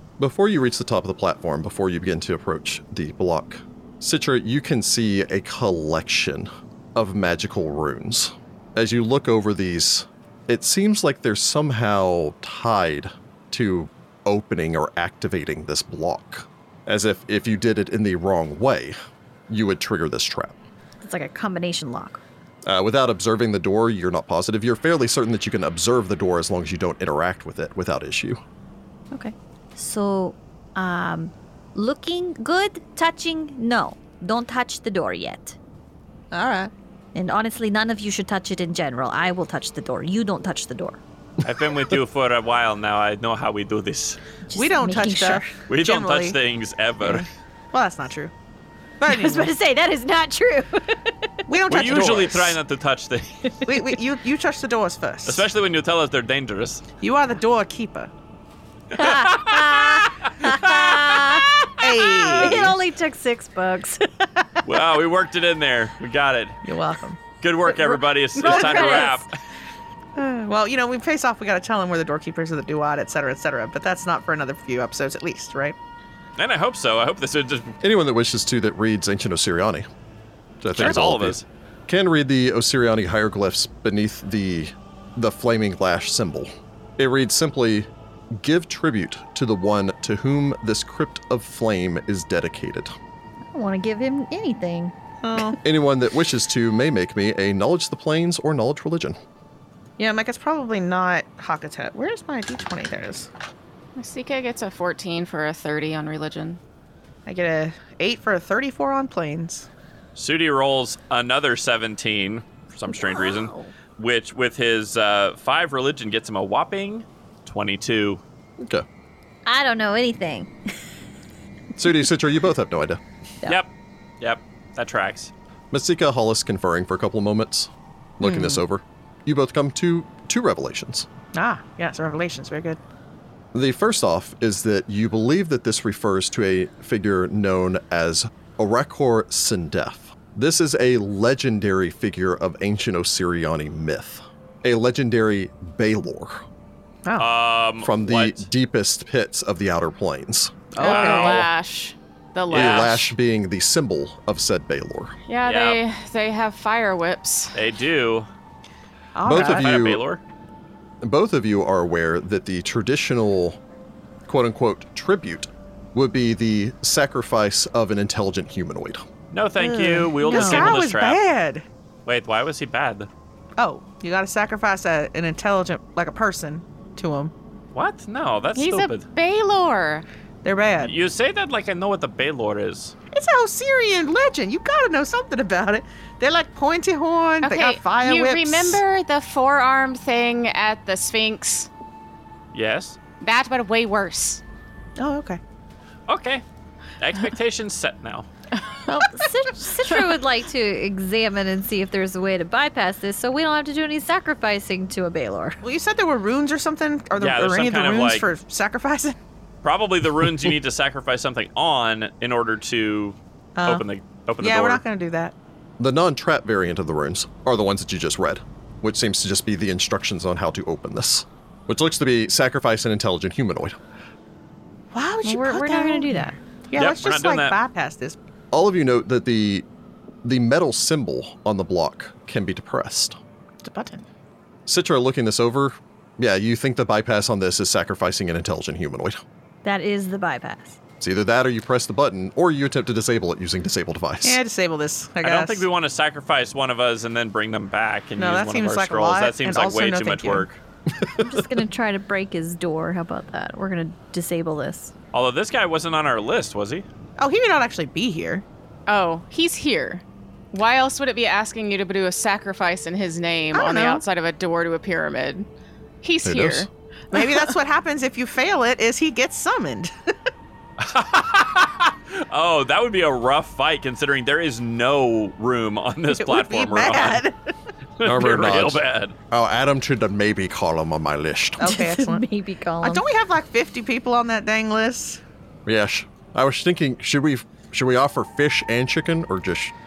Before you reach the top of the platform, before you begin to approach the block, Citra, you can see a collection of magical runes. As you look over these, it seems like they're somehow tied to opening or activating this block. As if if you did it in the wrong way, you would trigger this trap. It's like a combination lock. Uh, without observing the door, you're not positive. You're fairly certain that you can observe the door as long as you don't interact with it without issue. Okay. So, um, looking good, touching, no. Don't touch the door yet. All right. And honestly, none of you should touch it in general. I will touch the door. You don't touch the door. I've been with you for a while now. I know how we do this. Just we don't touch making sure. stuff. We don't generally. touch things ever. Well, that's not true. But I was about anyway, to say that is not true. we don't We touch usually doors. try not to touch things, we, we, you you touch the doors first. especially when you tell us they're dangerous. You are the door keeper. hey. it only took six bucks. wow, we worked it in there. We got it. You're welcome. Good work, everybody. It's, it's time to wrap. Well, you know, we face off. We got to tell them we're the doorkeepers of the duat, et cetera, et cetera. But that's not for another few episodes, at least, right? And I hope so. I hope this is just Anyone that wishes to that reads Ancient Osiriani, which I think Sure. is All of you, us. can read the Osiriani hieroglyphs beneath the the flaming lash symbol. It reads simply, "Give tribute to the one to whom this crypt of flame is dedicated." I don't want to give him anything. Oh, Anyone that wishes to may make me a knowledge of the planes or knowledge religion. yeah, Mike, it's probably not Hakatet. Where's my d20? There it is. Masika gets a 14 for a 30 on religion. I get a 8 for a 34 on planes. Sudi rolls another 17 for some strange reason, which with his uh, five religion gets him a whopping 22. Okay. I don't know anything. Sudi, Citra, you both have no idea. Yeah. Yep. Yep. That tracks. Masika Hollis conferring for a couple of moments, looking Hmm. this over. You both come to two revelations. Ah, yes, Revelations. Very good. The first off is that you believe that this refers to a figure known as Orakor Sindef. This is a legendary figure of ancient Osiriani myth, a legendary Baelor Oh. Um, from the what? deepest pits of the outer planes. Oh, Wow. the lash. The The lash. lash being the symbol of said Baelor. Yeah, Yeah. they they have fire whips. they do. All both of right. Hi, You- Baylor. both of you are aware that the traditional quote unquote tribute would be the sacrifice of an intelligent humanoid. No, thank you. We'll this guy disable was this trap. bad. Wait, why was he bad? Oh, you got to sacrifice a, an intelligent, like a person, to him. What? No, that's He's stupid. a Baylor. They're bad. you say that like I know what the Baylor is. It's a Osirian legend. You gotta know something about it. They're like pointy horn. they got fire you whips. remember the forearm thing at the Sphinx? Yes. That, but way worse. Oh, okay. Okay. Expectations set now. Well, Cit- Citra would like to examine and see if there's a way to bypass this, so we don't have to do any sacrificing to a Baylor. Well, you said there were runes or something. Are there Yeah, are there's any of some the kind of, runes like- for sacrificing? Probably the runes you need to sacrifice something on in order to Uh. open the Open the yeah, door. we're not going to do that. The non trap variant of the runes are the ones that you just read, which seems to just be the instructions on how to open this, which looks to be sacrifice an intelligent humanoid. Why would you we're put we're that not going on to do there? that. Yeah, Yep, let's we're not just doing like that. bypass this. All of you note that the the metal symbol on the block can be depressed. The button. Citra looking this over, yeah, you think the bypass on this is sacrificing an intelligent humanoid. That is the bypass. It's either that or you press the button or you attempt to disable it using disable device. Yeah, disable this. I, I guess. don't think we want to sacrifice one of us and then bring them back and No, use that one of seems our like a scrolls. lot, that seems and like also way no too thank much you. work. I'm just going to try to break his door. How about that? We're going to disable this. Although this guy wasn't on our list, was he? Oh, he may not actually be here. Oh, he's here. Why else would it be asking you to do a sacrifice in his name I don't on the know. outside of a door to a pyramid? He's Who here. knows? Maybe that's what happens if you fail it. Is he gets summoned? Oh, that would be a rough fight considering there is no room on this it would platform be we're on. bad. It'd be Arbor real nods. bad. I'll add them to the maybe column on my list. Okay, excellent. Maybe Uh, column. don't we have like 50 people on that dang list? Yes. I was thinking, should we should we offer fish and chicken or just